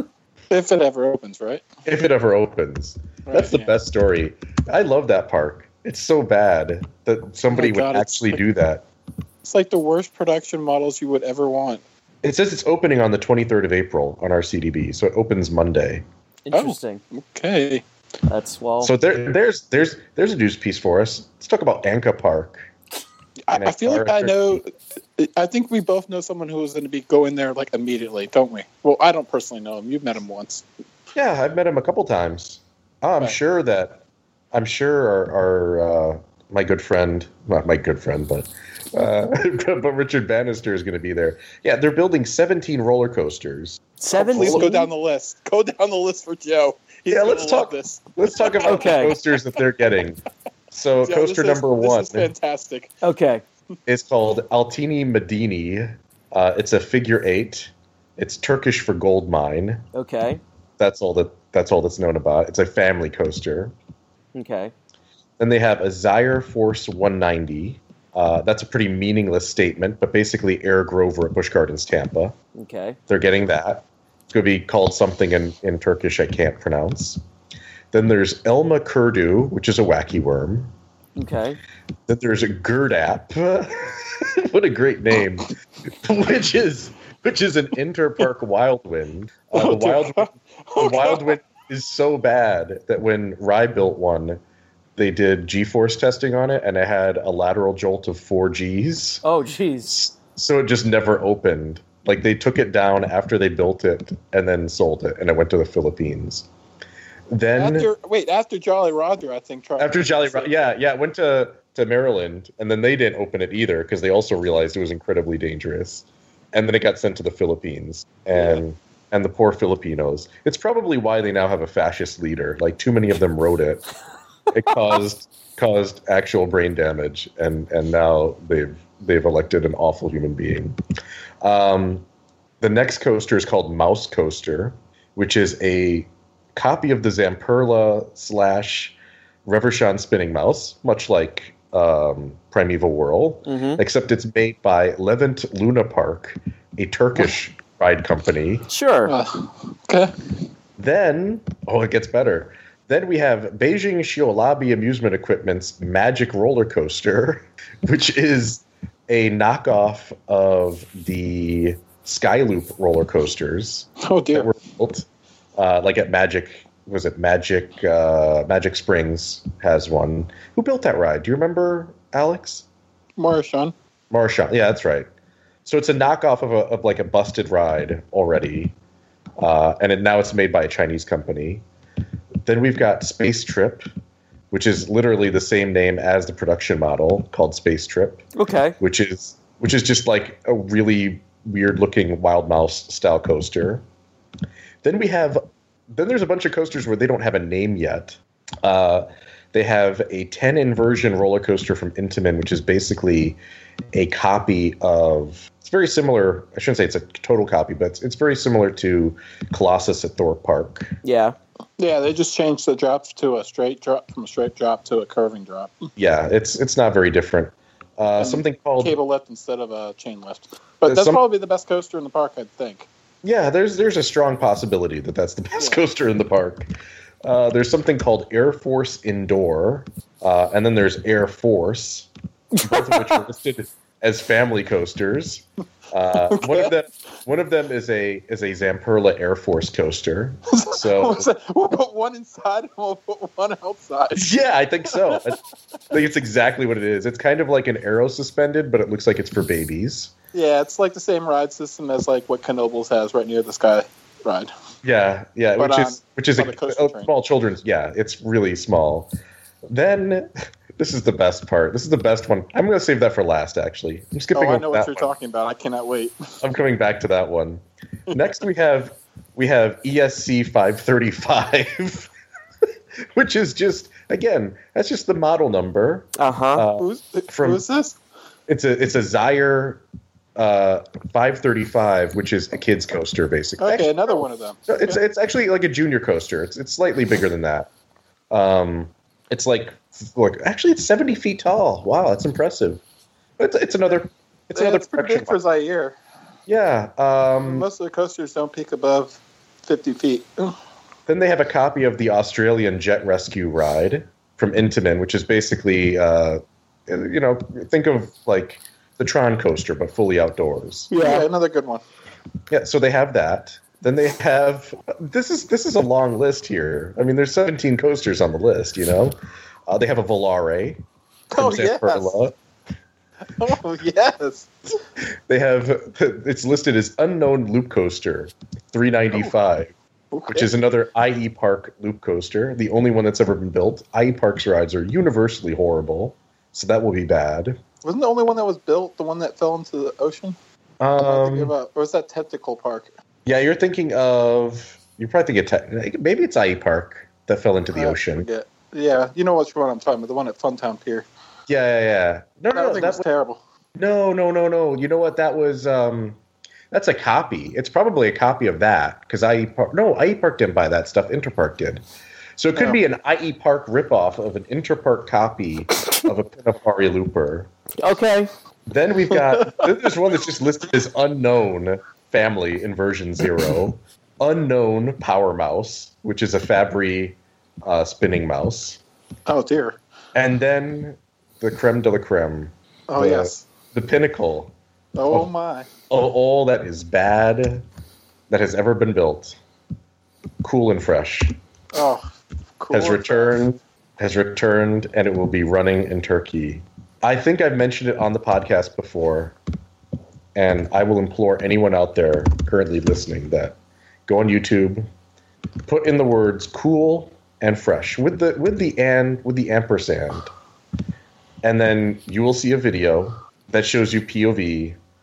if it ever opens, right? If it ever opens, that's the yeah. best story. I love that park. It's so bad that somebody Oh God, would actually like- do that. It's like the worst production models you would ever want. It says it's opening on the 23rd of April on our CDB, so it opens Monday. Interesting. Okay. That's well. So there, there's there's there's a news piece for us. Let's talk about Anka Park. I, I feel like I know. I think we both know someone who is going to be going there like immediately, don't we? Well, I don't personally know him. You've met him once. Yeah, I've met him a couple times. I'm Right. sure that I'm sure our, our uh, my good friend, not my good friend, but uh, but Richard Bannister is going to be there. Yeah, they're building 17 roller coasters. Seven. Please go down the list. Go down the list for Joe. He's Yeah, let's talk- this. Let's talk about Okay. the coasters that they're getting. So Joe, coaster this is- number one This is fantastic. Okay. It's called Altini Medini. Uh, it's a figure eight. It's Turkish for gold mine. Okay. That's all that that's all that's known about. It's a family coaster. Okay. Then they have a Zierer Force 190. Uh, that's a pretty meaningless statement, but basically Air Grover at Busch Gardens, Tampa. Okay. They're getting that. It's going to be called something in, in Turkish I can't pronounce. Then there's Elma Kurdu, which is a wacky worm. Okay. Then there's a Gerdap. what a great name. which is which is an interpark Wildwind. Uh, the Wild the Wildwind is so bad that when Rye built one, they did G-force testing on it, and it had a lateral jolt of four Gs. Oh, jeez. So it just never opened. Like they took it down after they built it and then sold it, and it went to the Philippines. Then After wait, after Jolly Roger, I think tried after Jolly, Roger, yeah, yeah, it went to to Maryland, and then they didn't open it either because they also realized it was incredibly dangerous, and then it got sent to the Philippines, and and the poor Filipinos. It's probably why they now have a fascist leader. Like too many of them wrote it. It caused caused actual brain damage, and and now they've they've elected an awful human being. Um, the next coaster is called Mouse Coaster, which is a copy of the Zamperla slash Reverchon spinning mouse, much like um, Primeval Whirl, hmm except it's made by Levent Luna Park, a Turkish ride company. Sure. Uh, okay. Then, oh, it gets better. Then we have Beijing Xiolabi Amusement Equipment's Magic Roller Coaster, which is a knockoff of the Skyloop roller coasters Oh that dear. were built, uh, like at Magic. Was it Magic? Uh, Magic Springs has one. Who built that ride? Do you remember, Alex? Marshawn. Marshawn. Yeah, that's right. So it's a knockoff of a of like a busted ride already, uh, and it, now it's made by a Chinese company. Then we've got Space Trip, which is literally the same name as the production model called Space Trip, Okay. which is which is just like a really weird looking wild mouse style coaster. Then we have then there's a bunch of coasters where they don't have a name yet. Uh, they have a 10 inversion roller coaster from Intamin, which is basically a copy of. It's very similar. I shouldn't say it's a total copy, but it's, it's very similar to Colossus at Thorpe Park. Yeah. Yeah, they just changed the drop to a straight drop from a straight drop to a curving drop. Yeah, it's it's not very different. Uh, something called Cable lift instead of a chain lift. But that's some- probably the best coaster in the park, I'd think. Yeah, there's there's a strong possibility that that's the best Yeah. coaster in the park. Uh, there's something called Air Force Indoor, uh, and then there's Air Force, both of which are listed as family coasters. Uh, One of them, one of them is a is a Zamperla Air Force coaster. So we'll put one inside and we'll put one outside. yeah, I think so. I think it's exactly what it is. It's kind of like an arrow suspended, but it looks like it's for babies. Yeah, it's like the same ride system as like what Knoebels has right near the sky ride. Yeah, yeah, But which on- is which is a, a small children's. Yeah, it's really small. Then this is the best part. This is the best one. I'm going to save that for last. Actually, I'm skipping. Oh, skipping I over know what you're one. talking about. I cannot wait. I'm coming back to that one. Next, we have we have ESC 535, which is just again that's just the model number. Uh-huh. Uh, Who's from- who is this? it's a it's a Zierer uh, 535, which is a kids coaster basically. Okay, another one of them. No, it's Okay. it's actually like a junior coaster. It's it's slightly bigger than that. Um, it's like look, actually, it's seventy feet tall. Wow, that's impressive. It's it's another it's Yeah, another it's pretty production big for Zierer. Yeah. Um, Most of the coasters don't peak above 50 feet. then they have a copy of the Australian Jet Rescue ride from Intamin, which is basically, uh, you know, think of like the Tron coaster, but fully outdoors. Yeah, another good one. Yeah. So they have that. Then they have this is this is a long list here. I mean, there's 17 coasters on the list. You know, uh, they have a Volare Oh, yes. Zamperla. Oh, yes. They have it's listed as unknown loop coaster 395. Okay. which is another IE Park loop coaster, the only one that's ever been built. IE Park's rides are universally horrible, so that will be bad. Wasn't the only one that was built the one that fell into the ocean? Um, about- or was that Tentacle Park? yeah, you're thinking of you're probably thinking of te- maybe it's IE Park that fell into the I ocean. forget. Yeah, you know which one I'm talking about, the one at Funtown Pier. Yeah, yeah, yeah. No, That no, no, thing that was was, terrible. no, no, no, no. You know what? That was um, that's a copy. It's probably a copy of that because IE Park. No, IE Park didn't buy that stuff. Interpark did. So it could be an IE Park ripoff of an Interpark copy of a Pinfari Looper. Okay. Then we've got then there's one that's just listed as unknown family in version zero, unknown Power Mouse, which is a Fabbri uh, spinning mouse, Oh dear. and then the creme de la creme, Oh The- yes. the pinnacle Oh, oh. my. of all that is bad that has ever been built. Cool and fresh Oh, cool. has returned, has returned, and it will be running in Turkey. I think I've mentioned it on the podcast before, and I will implore anyone out there currently listening that go on YouTube, put in the words "cool" and "fresh" with the with the and with the ampersand, and then you will see a video that shows you POV